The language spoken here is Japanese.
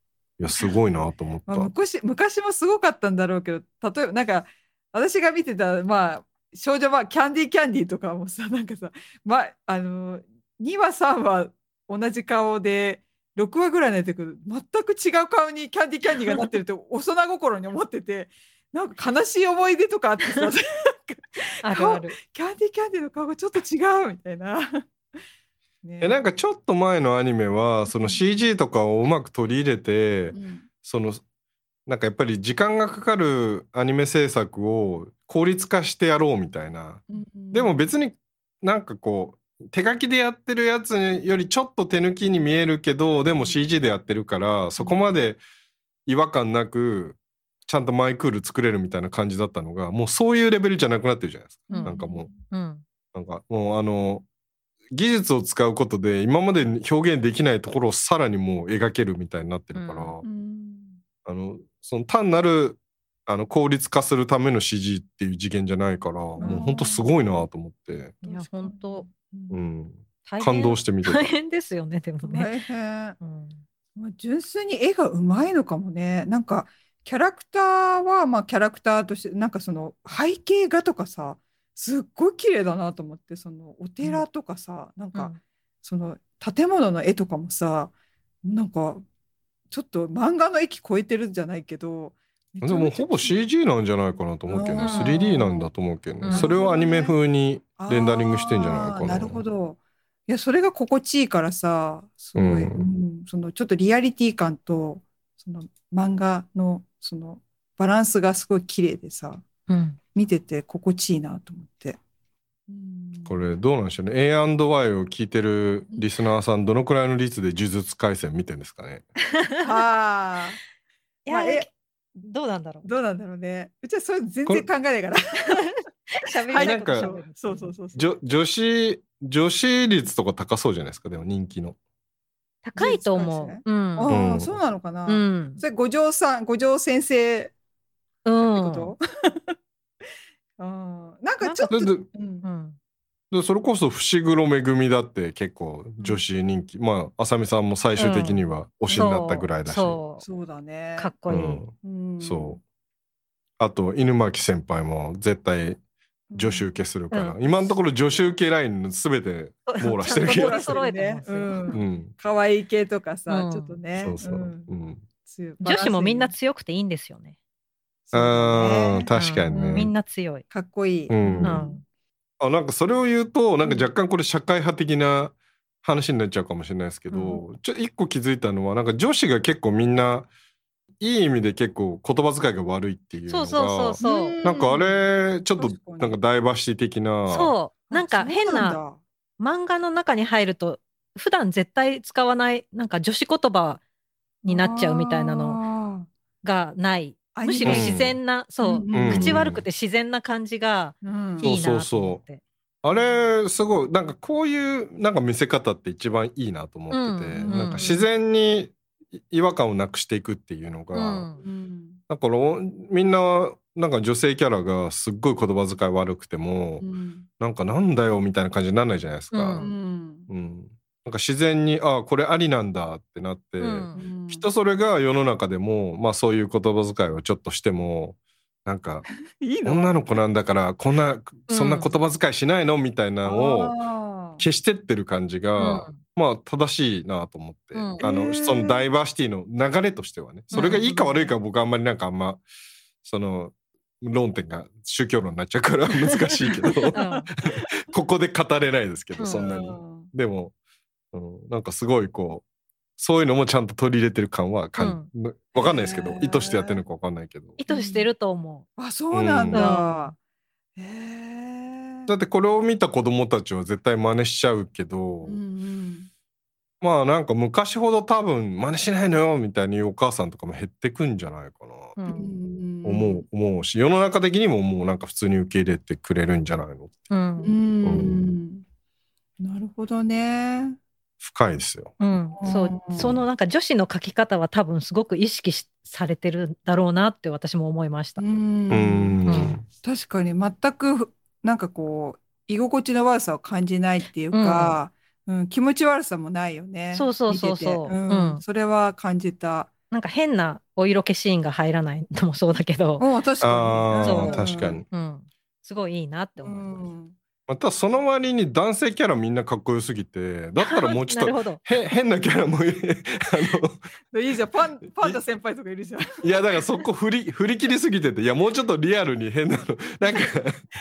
いやすごいなと思っまあ、た。昔昔もすごかったんだろうけど例えばなんか私が見てた、まあ、少女版「キャンディーキャンディー」とかもさ なんかさ、まあ、あの2話3話同じ顔で6話ぐらいになってくる全く違う顔にキャンディーキャンディーがなってる って幼心に思っててなんか悲しい思い出とかあって さあるある。キャンディーキャンディーの顔がちょっと違うみたいな。 ねえなんかちょっと前のアニメはその CG とかをうまく取り入れてうんそのなんかやっぱり時間がかかるアニメ制作を効率化してやろうみたいなでも別になんかこう手書きでやってるやつよりちょっと手抜きに見えるけどでも CG でやってるからそこまで違和感なくちゃんとマイクール作れるみたいな感じだったのがもうそういうレベルじゃなくなってるじゃないですか。うんなんかもううん。なんかもうあの技術を使うことで今まで表現できないところをさらにもう描けるみたいになってるから、うあのその単なるあの効率化するための CG っていう次元じゃないから、もうほんとすごいなと思って、いや、本当。うん、大変感動し て見てた大。変ですよね、でもね。大変。うん。まあ純粋に絵がうまいのかもね。なんかキャラクターはまあキャラクターとしてなんかその背景画とかさすっごい綺麗だなと思ってそのお寺とかさ、なんうかんその建物の絵とかもさなんかちょっと漫画の域超えてるじゃないけどめちでゃもめうちゃほぼ CG なんじゃないかなと思うけどねうん 3D なんだと思うけどね、うんそれをアニメ風にレンダリングしてんじゃないあかーな。なるほど。いやそれが心地いいからさすごい、ううんんそのちょっとリアリティ感とその漫画のそのバランスがすごい綺麗でさうん。見てて心地いいなと思って。うんこれどうなんでしょうね A&Y を聞いてるリスナーさんどのくらいの率で呪術廻戦見てるんですかねああいまあや、えどうなんだろどうなんだろうねうちはそれ全然これ考えないからう。喋りはたいいことな喋んるそうそうそうそう女女子女子率とか高そうじゃないですかでも人気の高いと思技術う。うん。あうあ、うんそうなのかな、ん。それ五条さん五条先生ってうん。こと、 うん、なんかちょっと、だってうんうん。でそれこそ伏黒恵だって結構女子人気、まあ浅見さんも最終的には推しになったぐらいだし、そうそうだねそう。かっうこいい。んうんそうあと犬巻先輩も絶対女子受けするから、う今のところ女子受けラインの全て網羅してる気ちゃんと取りがする、揃えてますうようんん、可愛い系とかさ、うんちょっとねそうそう、うんん強い女子もみんなバランス強くていいんですよね。いいそうだねうん確かにねうんみんな強い。かっこいい、うんうん。あなんかそれを言うとなんか若干これ社会派的な話になっちゃうかもしれないですけど、ちょ一個気づいたのはなんか女子が結構みんないい意味で結構言葉遣いが悪いっていうのそうがそうそうそうう。んなんかあれちょっと確かになんかダイバーシティ的なそあう。なんか変そうなんだ漫画の中に入ると普段絶対使わないなんか女子言葉になっちゃうみたいなののがないむしろうん自然な、そう、んん口悪くて自然な感じがうんいいそうなそうそとう思ってあれすごいなんかこういうなんか見せ方って一番いいなと思ってて、うんうんなんか自然に違和感をなくしていくっていうのが、うんうんだからおみんななんか女性キャラがすっごい言葉遣い悪くても、うんなんかなんだよみたいな感じにならないじゃないですか。うんうんうんなんか自然にあこれありなんだってなって、うんきっとそれが世の中でもまあそういう言葉遣いをちょっとしてもなんかいいの女の子なんだからこんなそんな言葉遣いしないのみたいなのをを消してってる感じが、まあ正しいなと思って、うんあへのーそのダイバーシティの流れとしてはねそれがいいか悪いか僕あんまりなんかあんまその論点が宗教論になっちゃうから難しいけど うんここで語れないですけどそんなにう。んでも、うん、なんかすごいこうそういうのもちゃんと取り入れてる感はかん、わかんないですけどへー意図してやってるのかわかんないけど意図してると思あそうなんだへえだってこれを見た子供たちは絶対真似しちゃうけど、うんうんまあなんか昔ほど多分真似しないのよみたいに言うお母さんとかも減ってくんじゃないかな、う、ううんん思う思うし世の中的にももうなんか普通に受け入れてくれるんじゃないのううんんなるほどね深いですよ。うんそううんそのなんか女子の書き方は多分すごく意識しされてるんだろうなって私も思いました。んうんうん確かに全くなんかこう居心地の悪さを感じないっていうか、うん気持ち悪さもないよねそうそうそうそう見ててううんん、それは感じたなんか変なお色気シーンが入らないのもそうだけど、うん確かあにそあう確かに。うん、すごいいいなってう思います。ん、またその割に男性キャラみんなかっこよすぎてだったらもうちょっ なとるほど。へ変なキャラもい あのいいじゃんパンパンダ先輩とかいるじゃんいやだからそこ振り振り切りすぎてていやもうちょっとリアルに変なのなんか